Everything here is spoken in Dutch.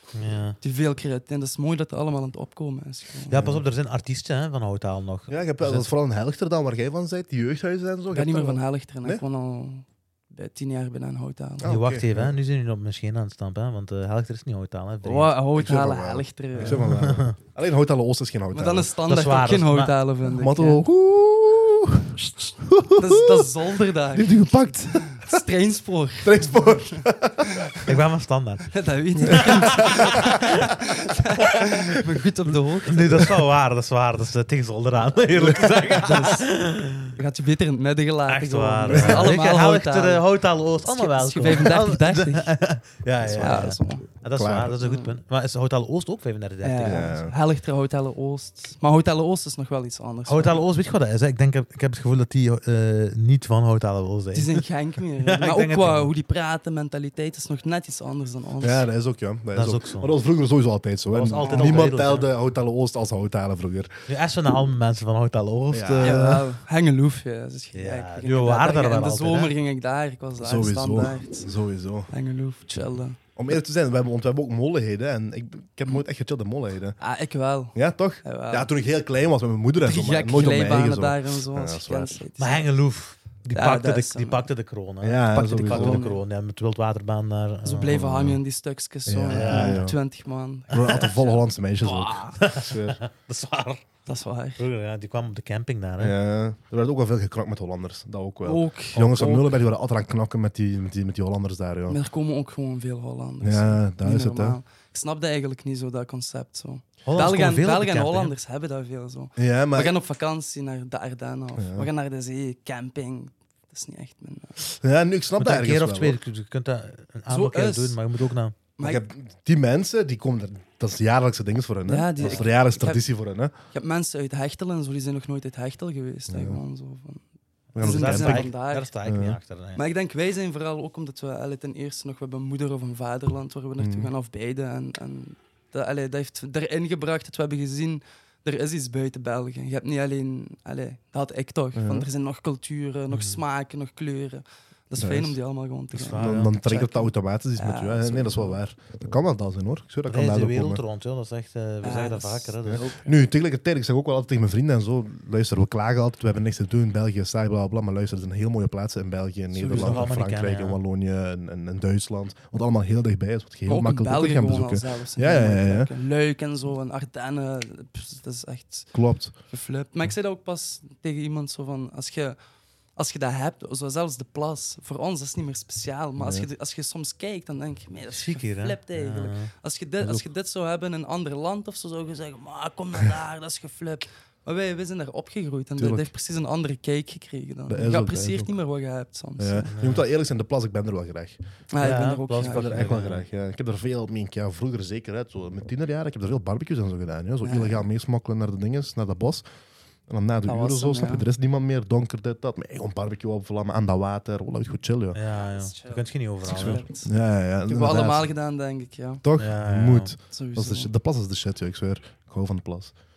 Ja. die veel creatief... En dat is mooi dat het allemaal aan het opkomen is. gewoon. ja, pas op, er zijn artiesten hè, van houthalen nog. Ja, ik heb, dat is vooral in Helchterdam, waar jij van bent, die jeugdhuizen en zo. ik Je ben hebt niet meer daar van heilig trainen. Ik Nee? woon al bij tien jaar bijna aan hout halen. Oh, Die wacht oké. even, hè. nu zijn jullie op mijn scheen aan het stampen, hè, want eh Helchter is niet houthalen. hè, vreemd. Wa- hout Ik zeg halen, wel. heilig Ik trainen. zeg van wel. Alleen Houthalen Oost is geen Maar Houthalen. dan is standaard waar, ook geen dat is- hout halen, vind ik. hè. Mattel. Oeh. Dat is, dat is zolderdag. Die heeft u gepakt. Het is treinspoor. Treinspoor. Ik ben van standaard. Dat weet ik. Ik ben goed op de hoogte. Nee, dat is wel waar, dat is waar. Dat is eh, tegen zolder aan, eerlijk gezegd. Dus, je gaat je beter in het midden gelaten. Echt gewoon. waar. We zijn ja. allemaal Weet je, hout Helchter, eh, halen. houthalen Oost, allemaal wel. Het is 35, 30. Ja, ja, Ja, ja. dat is waar. Ja, dat is Klaar. waar, dat is een goed punt. Maar is houthalen Oost ook 35, 30? Ja, Ja. ja. Helchter, Houtelle Oost. Maar Houtelle Oost is nog wel iets anders. Houthalen Oost, weet je wat dat is? Hè? Ik, denk, ik heb het gevoel dat die eh, niet van Houthalen Oost zijn. Het is een Genk meer. Ja, ik maar ook denk het qua wel. hoe die praten, mentaliteit is nog net iets anders dan ons. Ja, dat is ook, ja. Dat, Dat is ook zo. Maar dat was vroeger sowieso altijd zo. hè. Dat was altijd al Niemand regels, telde Houthalen Oost als Houthalen vroeger. Nu essen naar allemaal mensen van Houthalen Oost. Ja. eh, Jawel, Hengeloef. Ja, dat is gek. Ja, Ik ging die daar- waren er daar- wel In de altijd, zomer hè? ging ik daar, ik was daar Sowieso. standaard. Sowieso. Hengeloef, chillen. Om eerlijk te zijn, we hebben, want we hebben ook molenheden. En ik, ik heb nooit echt gechilld in molenheden. Ah, ik wel. Ja, toch? Jawel. Ja, toen ik heel klein was met mijn moeder en zo. Drie Maar gekke nooit op mijn eigen glijbanen zo. daar en zo. Ja, als dat je is waar. kind zit. Maar Hengeloef, die, Ja, pakte, dat de, is hem, die ja. pakte de kroon. Hè. Ja, pakte, die sowieso. pakte de kroon. Ja, met wildwaterbaan naar... eh, Zo blijven hangen in die stukjes. Zo, Ja, ja, ja. 20 man. We hadden altijd vol Hollandse meisjes ook. Bah, Ik zweer. Dat is waar. dat is waar. Vroeger, ja, die kwam op de camping daar. Hè. Ja. Er werd ook wel veel geknokt met Hollanders. Dat ook wel. Ook. Die Jongens van ook. Mullenberg die waren altijd aan het knokken met die, met die, met die Hollanders daar, joh. Maar er komen ook gewoon veel Hollanders. Ja, daar Niet is het, hè. normaal. Ik snap dat eigenlijk niet zo, dat concept. Zo. Hollanders komen Belgen, veel op de Belgen en camping, hè. Hollanders hebben dat veel zo. Ja, maar... We gaan op vakantie naar de Ardennen of Ja. we gaan naar de zee, camping. Dat is niet echt mijn... eh. Ja, nu, ik snap Je moet dat dat ergens een keer of wel, twee, hoor. je kunt dat een aantal keer is. doen, maar je moet ook naar... Maar Maar ik ik, heb, die mensen, die komen... er- Dat is de jaarlijkse ding voor hen, hè. Ja, die- dat is de ik- jaarlijkse ik heb- traditie voor hen, hè. ik heb mensen uit Hechtel en zo, die zijn nog nooit uit Hechtel geweest. hè, Ja. gewoon zo van, We Het gaan is op een daar, de sta zin ik, camping. vandaag. daar sta ik niet Ja. achter. nee. Maar ik denk, wij zijn vooral ook omdat we allee, ten eerste nog we hebben een moeder of een vaderland waar we naartoe Mhm. gaan afbeiden. En, en dat, allee, dat heeft erin gebracht dat we hebben gezien, er is iets buiten België. Je hebt niet alleen, allee, dat had ik toch, Ja. Mm. van er zijn nog culturen, nog Mhm. smaken, nog kleuren. Dat is Nice. fijn om die allemaal gewoon te Dat is gaan. waar, Dan, ja. dan trekt Checken. het automatisch iets Ja, met je. hè. Nee, dat is wel waar. Dat kan wel dat zijn hoor. Ik zweer, dat kan Reis daar de ook komen. wereld rond, joh. dat is echt, eh, we Ja, zeggen dat dat is- vaker. Hè, dus. Nu, tegelijkertijd, ik zeg ook wel altijd tegen mijn vrienden en zo, luister, we klagen altijd, we hebben niks te doen in België, saai, bla, bla, bla, maar luister, er zijn heel mooie plaatsen in België, in Sowieso. Nederland, en Allemaal niet Frankrijk, en kennen, ja. Wallonië, en, en, en Duitsland, wat allemaal heel dichtbij is, wat je heel ook in makkelijk ook België kunt gaan gewoon al bezoeken. zelfs. Ja, ja, ja, ja. Leuk en zo, en Ardennen. pff, dat is echt Klopt. geflipt. Maar ik zei dat ook pas tegen iemand zo van, als je, als je dat hebt, zo zelfs de plas, voor ons dat is niet meer speciaal, maar als Nee. je, de- als je soms kijkt, dan denk je, nee, dat is Chic hier, hè? geflipt eigenlijk. Ja. Als, je dit, is als je dit zou hebben in een ander land of zo, zou je zeggen, maar kom maar daar, dat is geflipt. Maar wij, wij zijn daar opgegroeid en dat Tuurlijk. heeft precies een andere kijk gekregen dan. Dat is Je ook, dat is apprecieert ook. niet meer wat je hebt soms. Eh, Je moet wel eerlijk zijn, de plas, ik ben er wel graag. Ik Maar ik Ja, ben er ook plas- graag. ben er echt wel Ja. graag, ja. Ik heb er veel, meen ik, ja, vroeger zeker, hè, zo, met tienerjaren, ik heb er veel barbecues en zo gedaan, ja. zo Ja. illegaal meesmokkelen naar de dinges, naar dat bos. En dan na de Dat uur was of zo, hem, snap je, ja. er is niemand meer, donker, dit, dat, maar hey, gewoon barbecue opvlammen, aan dat water, wel goed chill, ja. Ja, ja. dat is Dat kun je niet Dat is overal. hè. geflipt. Ja, ja, ja. Dat hebben inderdaad. we allemaal gedaan, denk ik. Ja, Toch? Ja, ja, ja. Moet. Dat is de, sowieso. shit. de plas is de shit, joh. ik zweer. Ik hou van de plas.